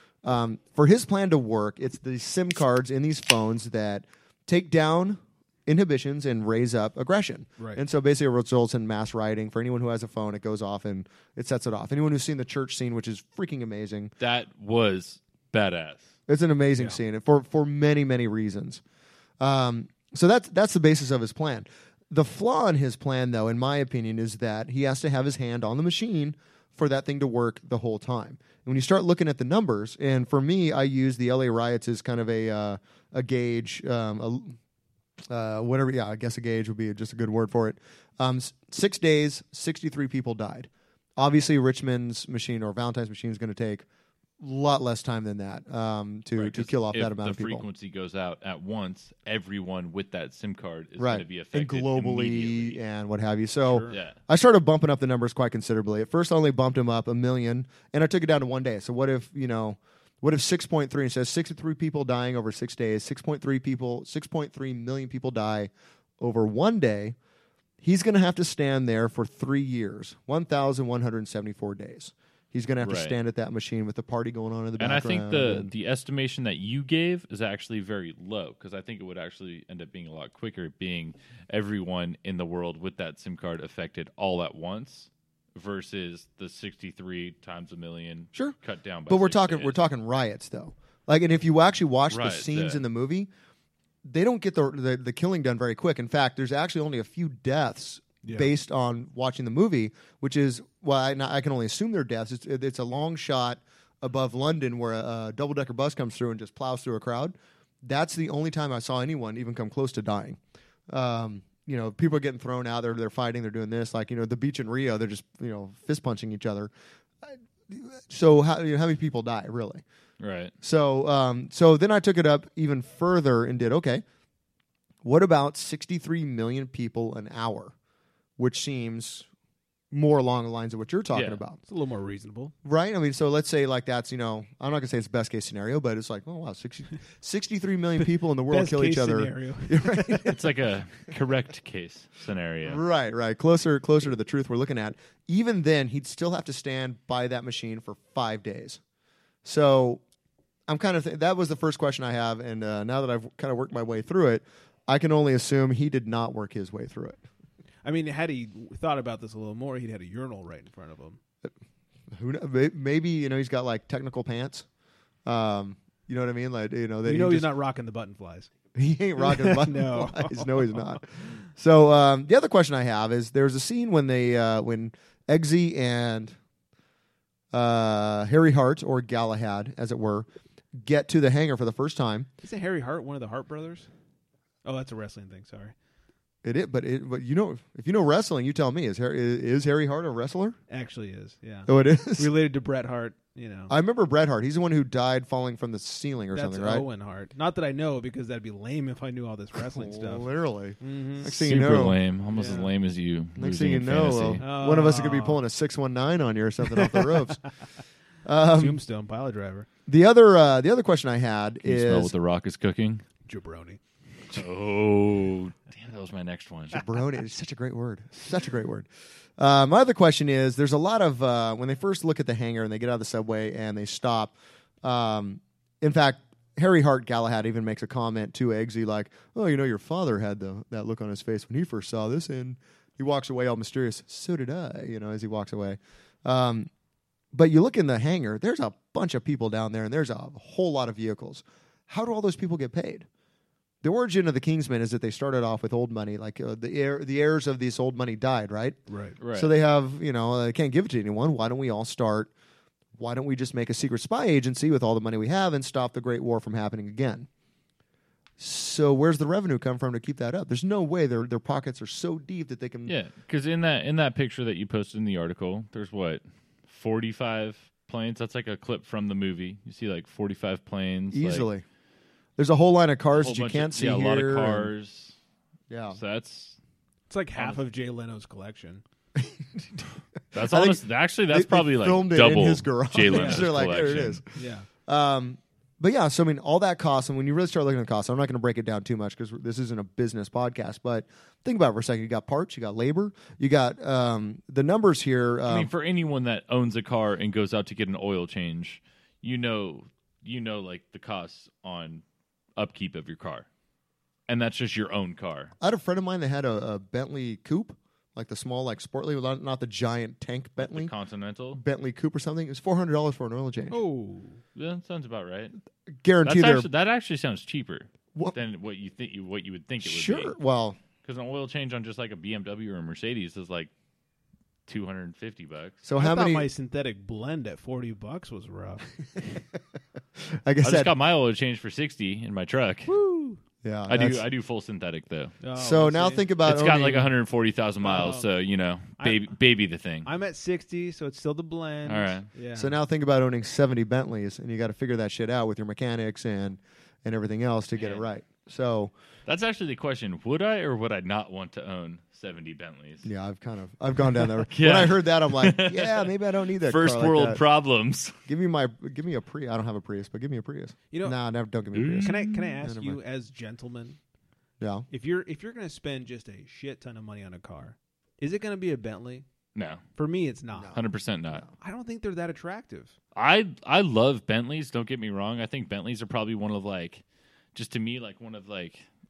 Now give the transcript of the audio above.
um, for his plan to work, it's the SIM cards in these phones that take down inhibitions and raise up aggression. Right. And so basically it results in mass rioting. For anyone who has a phone, it goes off and it sets it off. Anyone who's seen the church scene, which is freaking amazing, That was badass. it's an amazing scene and for for many many reasons. Um, so that's that's the basis of his plan. The flaw in his plan, though, in my opinion, is that he has to have his hand on the machine for that thing to work the whole time. And when you start looking at the numbers, and for me, I use the LA riots as kind of a uh, a gauge, um, a uh, whatever. Yeah, I guess a gauge would be just a good word for it. Um, s- six days, 63 people died. Obviously, Richmond's machine or Valentine's machine is going to take a lot less time than that um, to, to 'Cause kill off if that amount the of people. frequency goes out at once, everyone with that SIM card is going to Right. be And affected globally immediately. and what have you. So Yeah. I started bumping up the numbers quite considerably. At first, I only bumped them up a million, and I took it down to one day. So what if you know, what if six point three? It says sixty-three people dying over six days. Six point three people, six point three million people die over one day. He's going to have to stand there for three years, one thousand one hundred seventy-four days. He's going to have to Right. stand at that machine with the party going on in the And I background. think the, and- the estimation that you gave is actually very low because I think it would actually end up being a lot quicker being everyone in the world with that SIM card affected all at once versus the 63 times a million Sure. cut down by but we're six talking days. we're talking riots though like and if you actually watch the Right, scenes yeah. in the movie they don't get the, the the killing done very quick in fact there's actually only a few deaths based on watching the movie which is well i, I can only assume they're deaths it's, it's a long shot above london where a, a double decker bus comes through and just plows through a crowd that's the only time i saw anyone even come close to dying um, you know, people are getting thrown out. They're they're fighting. They're doing this. Like you know, the beach in Rio, they're just you know fist punching each other. So how you know, how many people die really? right So um, so then I took it up even further and did okay. What about 63 million people an hour, which seems more along the lines of what you're talking Yeah. about, It's a little more reasonable. right? I mean, so let's say like that's you know I'm not gonna say it's best case scenario, but it's like oh wow, 60, 63 million people in the world Best kill case each other. scenario. it's like a correct case scenario Right, right. Closer, closer to the truth we're looking at. Even then, he'd still have to stand by that machine for five days. So, I'm kind of th- that was the first question I have, and uh, now that I've kind of worked my way through it, I can only assume he did not work his way through it. I mean, had he thought about this a little more, he'd had a urinal right in front of him. Who kn- may- Maybe you know he's got like technical pants. Um, you know what I mean? Like you know that We he know he's just- not rocking the button flies. He ain't rocking button No. flies. No, he's not. So um, the other question I have is: there's a scene when they uh, when Eggsy and uh, Harry Hart or Galahad, as it were, get to the hangar for the first time. Is it Harry Hart, one of the Hart brothers? Oh, that's a wrestling thing. Sorry, It, it but it but you know if you know wrestling, you tell me is Harry is, is Harry Hart a wrestler? actually is. Yeah, Oh, it is. related to Bret Hart. You know, I remember Bret Hart. He's the one who died falling from the ceiling or that's something, right? Owen Hart. Not that I know, because that'd be lame if I knew all this wrestling stuff. Literally. Mm-hmm. Next thing super you know, lame almost as Yeah. lame as you Next losing thing you in know, fantasy. uh, one of us is Oh. going to be pulling a six one nine on you or something off the ropes. Um, Tombstone pile driver, The other uh, the other question I had Can you smell is what the rock is cooking jabroni. oh damn that was my next one jabroni. It's such a great word. Such a great word. Uh, my other question is: There's a lot of uh, when they first look at the hangar and they get out of the subway and they stop. Um, in fact, Harry Hart Galahad even makes a comment to Eggsy like, "Oh, you know, your father had the, that look on his face when he first saw this," and he walks away all mysterious. So did I, you know, as he walks away. Um, But you look in the hangar, there's a bunch of people down there and there's a whole lot of vehicles. How do all those people get paid? The origin of the Kingsmen is that they started off with old money, like uh, the heir, the heirs of this old money died, right? Right. right So they have, you know, uh, they can't give it to anyone. Why don't we all start? Why don't we just make a secret spy agency with all the money we have and stop the Great War from happening again? So where's the revenue come from to keep that up? There's no way their their pockets are so deep that they can. Yeah, because in that in that picture that you posted in the article, there's what forty five planes. That's like a clip from the movie. You see like forty five planes like, easily. There's a whole line of a cars whole that you bunch can't of, see Yeah, here. a lot of and- Oh. cars. yeah. So that's It's like half of Jay Leno's collection. that's I think almost actually that's They- they probably like filmed it double in his garage. Jay Leno's They're like, there it collection. is. Yeah. Um, but yeah, so I mean, all that costs, and when you really start looking at the costs, I'm not going to break it down too much because this isn't a business podcast. But think about it for a second. You got parts, you got labor, you got um, the numbers here. Um, I mean, for anyone that owns a car and goes out to get an oil change, you know, you know, like the costs on upkeep of your car. and that's just your own car. I had a friend of mine that had a, a Bentley coupe, like the small, like sportly, not, not the giant tank Bentley, Continental. Bentley coupe or something. It was four hundred dollars for an oil change. Oh, Yeah, that sounds about right. That's Guarantee they're actually, that actually sounds cheaper What- than what you think you what you would think it would be. sure. Well, Because an oil change on just like a BMW or a Mercedes is like two hundred and fifty bucks. so I how thought many? my synthetic blend at forty bucks was rough. I I guess just that. got my oil change for sixty in my truck. Woo. yeah, I do that's- I do full synthetic though. Oh, so let's now see. think about it's got owning- like one hundred forty thousand miles, Oh. so you know, I- baby baby the thing. I'm at sixty, so it's still the blend. All right. Yeah. So now think about owning 70 Bentleys, and you got to figure that shit out with your mechanics and and everything else to get it Yeah. right. So That's actually the question: Would I or would I not want to own seventy Bentleys? yeah, I've kind of I've gone down that. road. When Yeah. I heard that, I'm like, yeah, maybe I don't need that. First car like world that. problems. Give me my give me a Prius. I don't have a Prius, but give me a Prius. You know- Mm. nah, never, don't give me a Prius. can I can I ask never you mind. as gentlemen, Yeah, if you're if you're gonna spend just a shit ton of money on a car, is it gonna be a Bentley? No, For me, it's not. hundred percent not. I don't think they're that attractive. I I love Bentleys. Don't get me wrong. I think Bentleys are probably one of like, just to me, like one of like